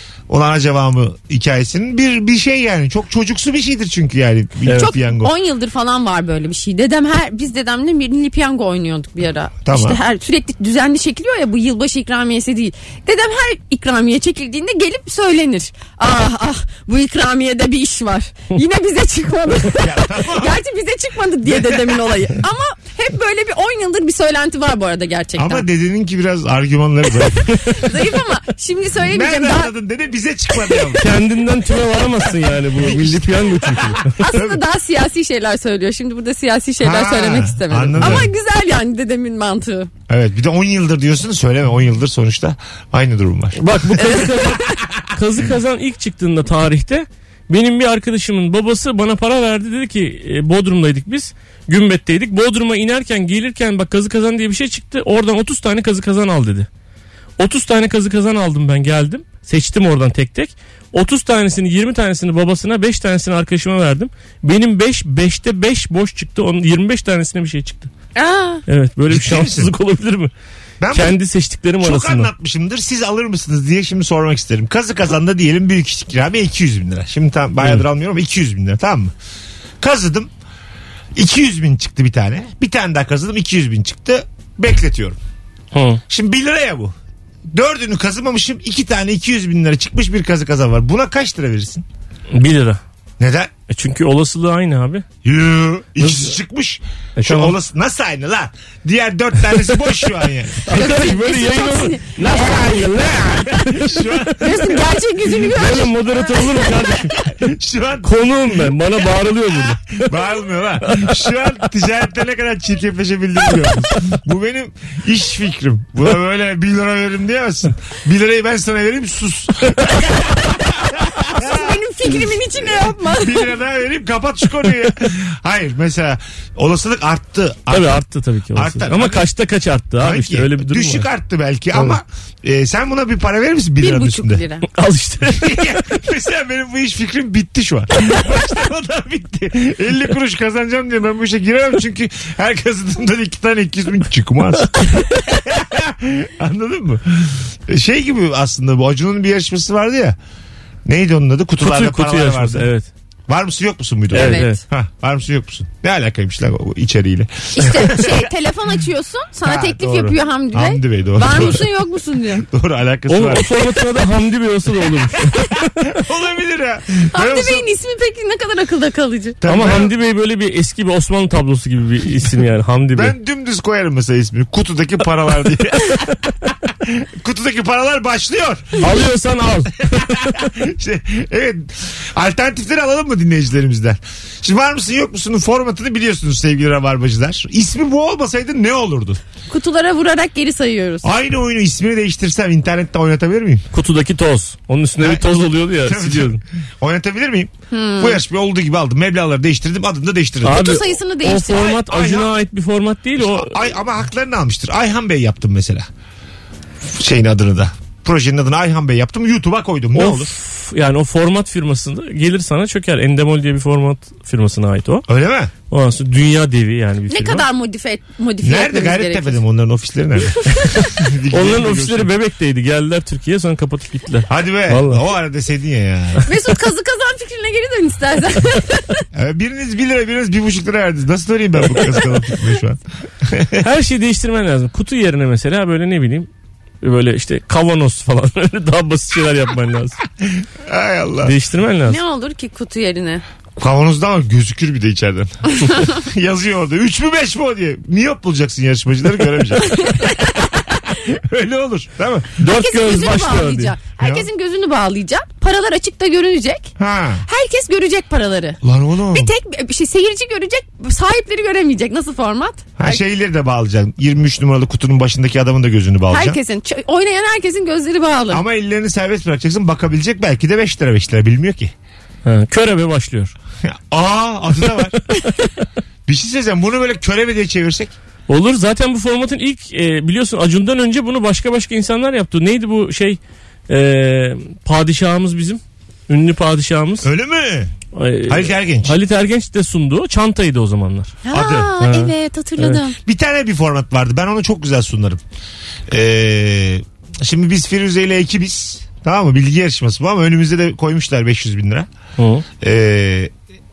olana cevabı hikayesinin bir bir şey yani çok çocuksu bir şeydir çünkü yani bir Evet. Çok piyango. 10 yıldır falan var böyle bir şey. Dedem her biz dedemle milli piyango oynuyorduk bir ara. Tamam. İşte her sürekli düzenli çekiliyor ya bu yılbaşı ikramiyesi değil. Dedem her ikramiye çekildiğinde gelip söylenir. Ah ah bu ikramiyede bir iş var. Yine bize çıkmadı. Gerçi bize çıkmadı diye dedemin olayı. Ama hep böyle bir 10 yıldır bir söylenti var bu arada gerçekten. Ama dedenin ki biraz argümanları zayıf. Zayıf ama şimdi söyleyemeyeceğim. Nereden Daha, anladın dede bize çıkmadı ya. Kendinden tüme varamazsın yani bu milli piyango çünkü. aslında daha siyasi şeyler söylüyor. Şimdi burada siyasi şeyler Ha, söylemek istemedim. anladım. Ama güzel yani dedemin mantığı. Evet bir de 10 yıldır diyorsun söyleme 10 yıldır sonuçta aynı durum var. Bak bu kazı kazan, kazı kazan ilk çıktığında tarihte benim bir arkadaşımın babası bana para verdi dedi ki e, Bodrum'daydık biz. Gümbet'teydik. Bodrum'a inerken gelirken bak kazı kazan diye bir şey çıktı. Oradan 30 tane kazı kazan al dedi. 30 tane kazı kazan aldım ben geldim. Seçtim oradan tek tek. 30 tanesini 20 tanesini babasına 5 tanesini arkadaşıma verdim. Benim 5 5'te 5 boş çıktı. Onun 25 tanesine bir şey çıktı. Aa, Evet böyle bir Ciddi misin? şanssızlık olabilir mi? Ben bu- Kendi seçtiklerim çok arasında. anlatmışımdır. Siz alır mısınız diye şimdi sormak isterim. Kazı kazanda diyelim büyük kişi kiramiye 200 bin lira. Şimdi tam bayağıdır Evet. almıyorum ama 200 bin lira tamam mı? Kazıdım. 200 bin çıktı bir tane. Bir tane daha kazıdım 200 bin çıktı. Bekletiyorum. Hı. Şimdi 1 lira ya bu. Dördünü kazımamışım. iki tane 200 bin lira çıkmış bir kazı kazan var. Buna kaç lira verirsin? 1 lira. Neden? E çünkü olasılığı aynı abi. Yuu. İkisi Nasıl? çıkmış. E Şu tamam. olası nasıl aynı lan? Diğer dört tanesi boş şu an yani. Böyle yayın Çok olur. sinir- Nasıl aynı lan? Şu an, Mesut'un gerçek yüzünü gör. Böyle moderatör olur mu kardeşim? şu an Konuğum ben. Bana bağırılıyor burada. Bağırmıyor lan. Şu an ticarette ne kadar çirkefleşebildiğimi görüyoruz. Bu benim iş fikrim. Buna böyle 1 lira veririm diyemezsin. 1 lirayı ben sana vereyim sus. Benim fikrimin içine yapma. 1 lira daha vereyim kapat şu konuyu. ya. Hayır mesela olasılık arttı. Tabii arttı tabii ki. olasılığı. Artar. Ama Tabii. kaçta kaç arttı abi Tabii işte ki. öyle bir durum Düşük var. arttı belki ama e, sen buna bir para verir misin 1 Bir liranın buçuk üstünde? lira. Al işte. Mesela benim bu iş fikrim bitti şu an. Başlamadan bitti. 50 kuruş kazanacağım diye ben bu işe giremem çünkü her kazıdığımdan iki tane 200 bin çıkmaz. Anladın mı? Şey gibi aslında bu Acun'un bir yarışması vardı ya. Neydi onun adı? Kutularda kutu kutu, kutu paralar yarışması. vardı. Evet. Var mısın yok musun muydu? Evet. Evet. evet. Ha, var mısın yok musun? Ne alakaymış lan o içeriğiyle? İşte şey telefon açıyorsun sana Ha, teklif doğru. yapıyor Hamdi Bey. Hamdi Bey, doğru. Var mısın yok musun diyor. Doğru alakası Onun var. o formatına da Hamdi Bey olsa da olurmuş. Olabilir ha. Ben Hamdi olsam- Bey'in ismi peki ne kadar akılda kalıcı. Tabii Ama ben- Hamdi Bey böyle bir eski bir Osmanlı tablosu gibi bir isim yani Hamdi Bey. Ben dümdüz koyarım mesela ismini. Kutudaki paralar diye. Kutudaki paralar başlıyor. Alıyorsan al. Şey, evet. Alternatifleri alalım mı dinleyicilerimizden? Şimdi var mısın yok musunun formatını biliyorsunuz sevgili rabarbacılar. İsmi bu olmasaydı ne olurdu? Kutulara vurarak geri sayıyoruz. Aynı oyunu ismini değiştirsem internette oynatabilir miyim? Kutudaki toz. Onun üstünde bir toz oluyordu ya siliyordun. oynatabilir miyim? Bu yarışmayı olduğu gibi aldım. Meblağları değiştirdim. Adını da değiştirdim. Abi, sayısını o değiştir. format Ay- Acun'a aynen. ait bir format değil o. Ay, ama haklarını almıştır. Ayhan Bey yaptım mesela. Şeyin adını da. Projenin adını Ayhan Bey yaptım. YouTube'a koydum. Ne o olur? f- Yani o format firmasında gelir sana çöker. Endemol diye bir format firmasına ait o. Öyle mi? Ondan sonra dünya devi yani bir Ne firma. kadar modifiye, modifiye Nerede etmemiz gerekir? Gayrettepe'de mi onların ofisleri nerede? Onların ofisleri Bebek'teydi. Geldiler Türkiye'ye sonra kapatıp gittiler. Hadi be. Vallahi. O ara deseydin ya. ya. Mesut kazı kazan fikrine geri dön istersen. Ee, biriniz 1 lira biriniz 1,5 lira verdiniz. Nasıl döneyim ben bu kazıkalan tutmayı şu an? Her şeyi değiştirmen lazım. Kutu yerine mesela böyle ne bileyim böyle işte kavanoz falan öyle daha basit şeyler yapman lazım. Ay Allah. Değiştirmen lazım. ne olur ki kutu yerine? Kavanozda ama gözükür bir de içeriden. Yazıyor orada. 3 mü 5 mi o diye. Miyop bulacaksın yarışmacıları göremeyeceksin. Öyle olur. Değil mi? Dört Herkesin göz gözünü başlıyor diye. bağlayacak. Herkesin gözünü bağlayacak. Paralar açıkta görünecek. Ha. Herkes görecek paraları. Lan oğlum. Bir tek bir şey seyirci görecek, sahipleri göremeyecek. Nasıl format? Ha şeyleri de bağlayacaksın. 23 numaralı kutunun başındaki adamın da gözünü bağlayacaksın. Herkesin, ç- oynayan herkesin gözleri bağlı. Ama ellerini serbest bırakacaksın. Bakabilecek belki de 5 lira 5 lira bilmiyor ki. Ha, körebe başlıyor. Aa adı da var. bir şey söyleyeceğim. Bunu böyle körebe diye çevirsek. Olur zaten bu formatın ilk e, biliyorsun Acun'dan önce bunu başka başka insanlar yaptı. Neydi bu şey E, padişahımız bizim ünlü padişahımız. Öyle mi? E, Halit Ergenç. Halit Ergenç de sundu. Çantaydı o zamanlar. Ha, adı. evet hatırladım. Bir tane bir format vardı. Ben onu çok güzel sunarım. Ee, şimdi biz Firuze ile ekibiz. Tamam mı? Bilgi yarışması bu ama önümüzde de koymuşlar 500 bin lira. Hı. Ee,